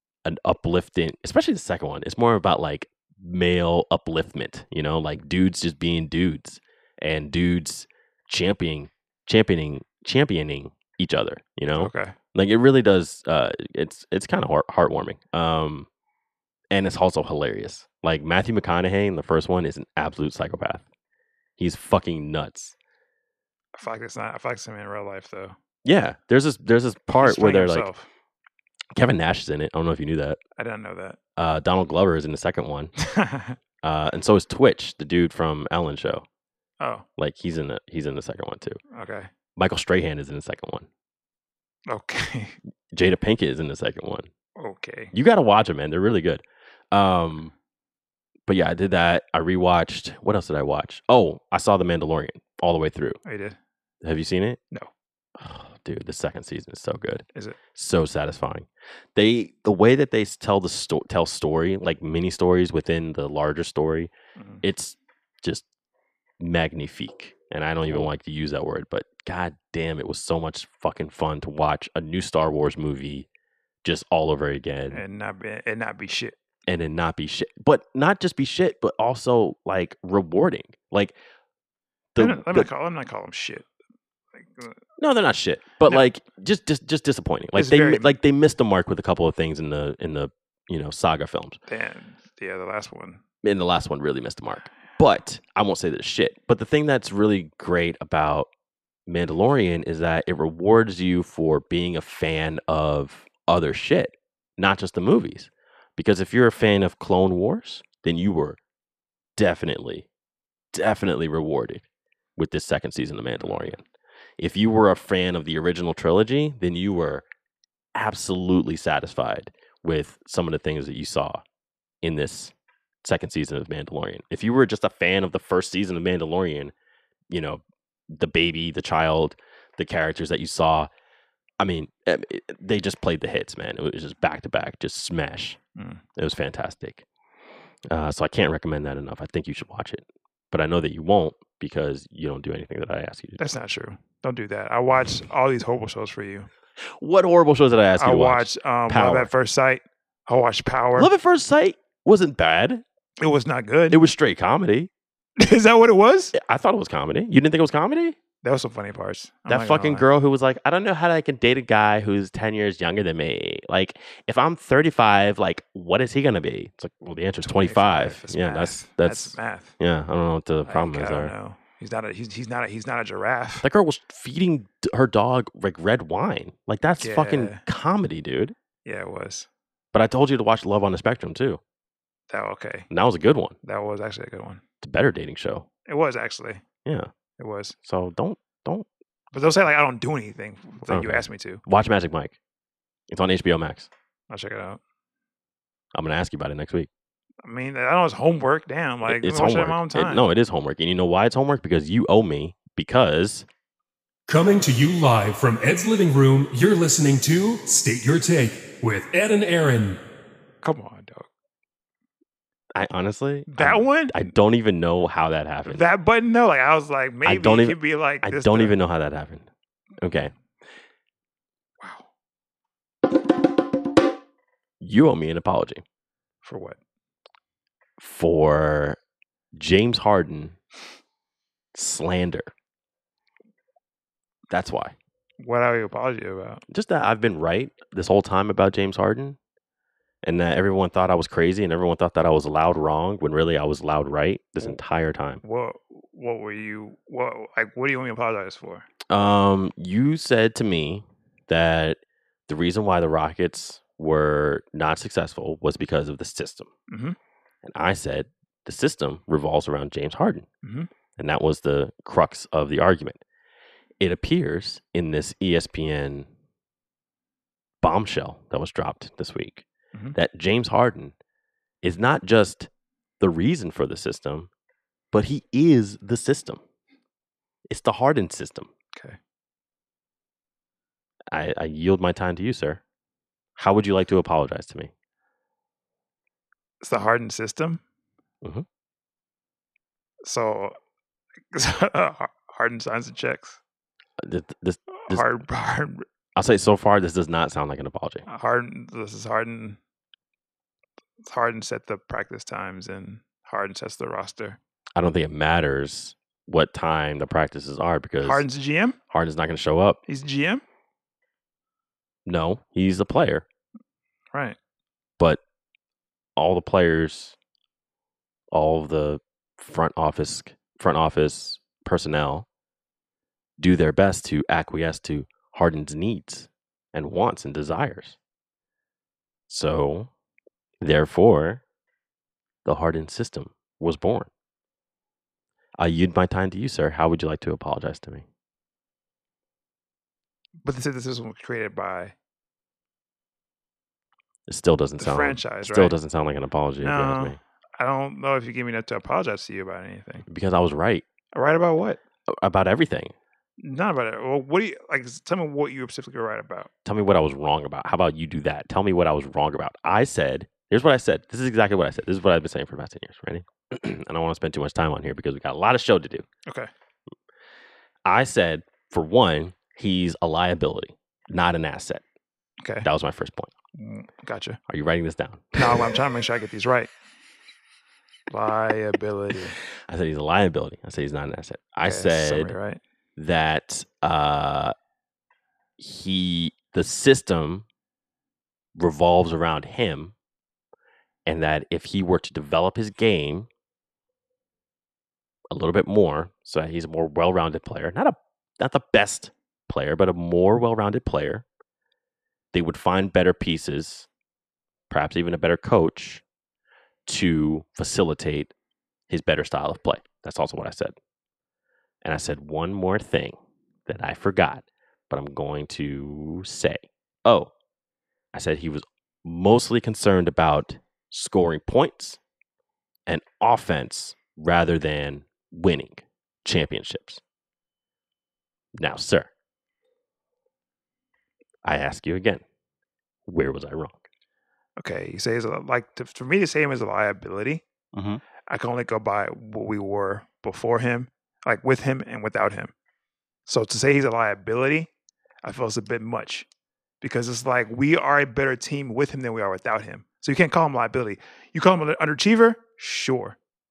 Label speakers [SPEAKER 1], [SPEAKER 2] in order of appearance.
[SPEAKER 1] an uplifting. Especially the second one. It's more about like male upliftment. You know, like dudes just being dudes and dudes championing, championing, championing each other. You know,
[SPEAKER 2] Okay.
[SPEAKER 1] like it really does uh it's it's kind of heart- heartwarming um and it's also hilarious like matthew mcconaughey in the first one is an absolute psychopath he's fucking nuts
[SPEAKER 2] I feel like it's not. I feel like it's him in real life though.
[SPEAKER 1] yeah there's this there's this part
[SPEAKER 2] He's
[SPEAKER 1] where
[SPEAKER 2] playing
[SPEAKER 1] they're like
[SPEAKER 2] himself.
[SPEAKER 1] kevin nash is in it i don't know if you knew that
[SPEAKER 2] I didn't know that.
[SPEAKER 1] uh donald glover is in the second one uh and so is twitch the dude from ellen show
[SPEAKER 2] oh,
[SPEAKER 1] like he's in the he's in the second one too
[SPEAKER 2] okay,
[SPEAKER 1] michael strahan is in the second one
[SPEAKER 2] okay,
[SPEAKER 1] jada pinkett is in the second one
[SPEAKER 2] okay.
[SPEAKER 1] You got to watch them, man. They're really good. Um, but yeah, I did that. I rewatched. What else did I watch? Oh, I saw The Mandalorian all the way through.
[SPEAKER 2] I Oh, did.
[SPEAKER 1] Have you seen it?
[SPEAKER 2] No.
[SPEAKER 1] Oh, dude, the second season is so good.
[SPEAKER 2] Is it?
[SPEAKER 1] So satisfying. They the way that they s- tell the sto- tell story like mini stories within the larger story.
[SPEAKER 2] Mhm.
[SPEAKER 1] It's just magnifique. And I don't even like to use that word, but god damn, it was so much fucking fun to watch a new Star Wars movie just all over again
[SPEAKER 2] And not be and not be shit.
[SPEAKER 1] and then not be shit, but not just be shit, but also like rewarding. Like the,
[SPEAKER 2] I'm not, I'm
[SPEAKER 1] the-
[SPEAKER 2] not call. I'm not call him shit. Like, uh,
[SPEAKER 1] no, they're not shit, but
[SPEAKER 2] No.
[SPEAKER 1] like just just just disappointing. Like
[SPEAKER 2] It's
[SPEAKER 1] they
[SPEAKER 2] very-
[SPEAKER 1] mi- like they missed the mark with a couple of things in the in the you know saga films.
[SPEAKER 2] damn. Yeah, the last one.
[SPEAKER 1] And the last one really missed the mark. But I won't say that it's shit. But the thing that's really great about Mandalorian is that it rewards you for being a fan of other shit, not just the movies. Because if you're a fan of Clone Wars, then you were definitely, definitely rewarded with this second season of Mandalorian. If you were a fan of the original trilogy, then you were absolutely satisfied with some of the things that you saw in this second season of Mandalorian. If you were just a fan of the first season of Mandalorian, you know, the baby, the child, the characters that you saw, I mean, eh, it- they just played the hits, man. It was just back to back, just smash.
[SPEAKER 2] Mm.
[SPEAKER 1] It was fantastic. Uh, so I can't recommend that enough. I think you should watch it, but I know that you won't because you don't do anything that I ask you to do.
[SPEAKER 2] That's not true. Don't do that. I watch all these horrible shows for you.
[SPEAKER 1] What horrible shows did I ask you
[SPEAKER 2] I
[SPEAKER 1] to watch?
[SPEAKER 2] watch um, Love
[SPEAKER 1] Power.
[SPEAKER 2] at First Sight. I watched Power.
[SPEAKER 1] Love at First Sight wasn't bad.
[SPEAKER 2] It was not good.
[SPEAKER 1] It was straight comedy.
[SPEAKER 2] Is that what it was?
[SPEAKER 1] I thought it was comedy. You didn't think it was comedy?
[SPEAKER 2] That was some funny parts.
[SPEAKER 1] that
[SPEAKER 2] I'm not gonna
[SPEAKER 1] fucking
[SPEAKER 2] lie.
[SPEAKER 1] girl who was like, I don't know how I can date a guy who's 10 years younger than me. Like, if I'm 35, like, what is he going to be? It's like, well, the answer is 25.
[SPEAKER 2] It's
[SPEAKER 1] Yeah,
[SPEAKER 2] math.
[SPEAKER 1] that's, that's,
[SPEAKER 2] that's math.
[SPEAKER 1] yeah, I don't know what the
[SPEAKER 2] Like,
[SPEAKER 1] problem is
[SPEAKER 2] I don't
[SPEAKER 1] there.
[SPEAKER 2] know. He's not a he's he's not a he's not a giraffe.
[SPEAKER 1] That girl was feeding d- her dog like red wine. Like, that's fucking
[SPEAKER 2] Yeah.
[SPEAKER 1] comedy, dude.
[SPEAKER 2] yeah, it was.
[SPEAKER 1] But I told you to watch Love on the Spectrum too.
[SPEAKER 2] That okay.
[SPEAKER 1] And that was a good one.
[SPEAKER 2] That was actually a good one.
[SPEAKER 1] It's a better dating show.
[SPEAKER 2] It was actually.
[SPEAKER 1] Yeah.
[SPEAKER 2] It was.
[SPEAKER 1] So don't, don't
[SPEAKER 2] But don't say like I don't do anything like you
[SPEAKER 1] Okay.
[SPEAKER 2] asked me to.
[SPEAKER 1] watch Magic Mike. It's on HBO Max.
[SPEAKER 2] I'll check it out.
[SPEAKER 1] I'm going to ask you about it next week.
[SPEAKER 2] I mean, I know it's homework. Damn,
[SPEAKER 1] It-
[SPEAKER 2] like it's watch homework. it at my own
[SPEAKER 1] It-
[SPEAKER 2] time.
[SPEAKER 1] no, it is homework. And you know why it's homework? Because you owe me. Because
[SPEAKER 3] Coming to you live from Ed's living room, you're listening to State Your Take with Ed and Aaron.
[SPEAKER 2] come on, dog.
[SPEAKER 1] I honestly
[SPEAKER 2] That
[SPEAKER 1] I,
[SPEAKER 2] one,
[SPEAKER 1] I don't even know how that happened.
[SPEAKER 2] that button. No, like I was like maybe
[SPEAKER 1] don't
[SPEAKER 2] it
[SPEAKER 1] even-
[SPEAKER 2] could be like
[SPEAKER 1] I
[SPEAKER 2] this
[SPEAKER 1] don't
[SPEAKER 2] the-
[SPEAKER 1] even know how that happened. Okay,
[SPEAKER 2] Wow,
[SPEAKER 1] you owe me an apology
[SPEAKER 2] for what?
[SPEAKER 1] for James Harden slander. That's why.
[SPEAKER 2] What are you apology about?
[SPEAKER 1] Just that I've been right this whole time about James Harden, and that everyone thought I was crazy, and everyone thought that I was loud wrong when really I was loud right this entire time.
[SPEAKER 2] What what were you? What like what do you want me to apologize for?
[SPEAKER 1] Um, you said to me that the reason why the Rockets were not successful was because of the system,
[SPEAKER 2] Mhm.
[SPEAKER 1] and I said the system revolves around James Harden,
[SPEAKER 2] Mhm.
[SPEAKER 1] and that was the crux of the argument. It E appears in this ESPN bombshell that was dropped this week
[SPEAKER 2] Mhm.
[SPEAKER 1] that James Harden is not just the reason for the system, but he is the system. It's the Harden system.
[SPEAKER 2] Okay.
[SPEAKER 1] I, I yield my time to you, sir. How would you like to apologize to me?
[SPEAKER 2] It's the hardened system.
[SPEAKER 1] Mhm.
[SPEAKER 2] So, Harden signs and checks.
[SPEAKER 1] Uh, th- This, Just-
[SPEAKER 2] Hard, hard,
[SPEAKER 1] I'll say so far, this does not sound like an apology.
[SPEAKER 2] Harden. This is Harden. Harden set the practice times, and Harden sets the roster.
[SPEAKER 1] I don't think it matters what time the practices are because
[SPEAKER 2] Harden's the GM.
[SPEAKER 1] Harden's not going to show up.
[SPEAKER 2] He's GM,
[SPEAKER 1] No, he's a player,
[SPEAKER 2] right?
[SPEAKER 1] but all the players, all of the front office front office personnel do their best to acquiesce to Harden's needs and wants and desires. So, therefore, the Harden system was born. I yield my time to you, sir. How would you like to apologize to me?
[SPEAKER 2] But they said this system was created by
[SPEAKER 1] It still doesn't
[SPEAKER 2] the
[SPEAKER 1] sound
[SPEAKER 2] franchise,
[SPEAKER 1] still
[SPEAKER 2] right?
[SPEAKER 1] doesn't sound like an apology. if you ask
[SPEAKER 2] No.
[SPEAKER 1] me.
[SPEAKER 2] I don't know if you give me enough to apologize to you about anything.
[SPEAKER 1] because I was right
[SPEAKER 2] Right about what?
[SPEAKER 1] about everything.
[SPEAKER 2] Not about it. Well, what do you like? s- Tell me what you were specifically right about.
[SPEAKER 1] tell me what I was wrong about. How about you do that? Tell me what I was wrong about. I said, here's what I said. This is exactly what I said. This is what I've been saying for the past 10 years. Ready? and I don't want to spend too much time on here because we got a lot of show to do.
[SPEAKER 2] Okay.
[SPEAKER 1] I said, for one, he's a liability, not an asset.
[SPEAKER 2] Okay.
[SPEAKER 1] That was my first point.
[SPEAKER 2] Mm, Gotcha.
[SPEAKER 1] Are you writing this down?
[SPEAKER 2] No, I'm trying to make sure I get these right. Liability.
[SPEAKER 1] I said he's a liability. I said he's not an asset. I
[SPEAKER 2] Okay, that's
[SPEAKER 1] said
[SPEAKER 2] summary, right.
[SPEAKER 1] that uh, he the system revolves around him and that if he were to develop his game a little bit more so that he's a more well-rounded player not a not the best player but a more well-rounded player they would find better pieces perhaps even a better coach to facilitate his better style of play that's also what i said and I said one more thing that I forgot, but I'm going to say. Oh, I said he was mostly concerned about scoring points and offense rather than winning championships. Now, sir, I ask you again, where was I wrong?
[SPEAKER 2] Okay, you say he's a, like to, for me to say him as a liability.
[SPEAKER 1] Mhm.
[SPEAKER 2] I can only go by what we were before him, like with him and without him. So to say he's a liability, I feel it's a bit much because it's like we are a better team with him than we are without him. So you can't call him liability. You call him an underachiever, sure.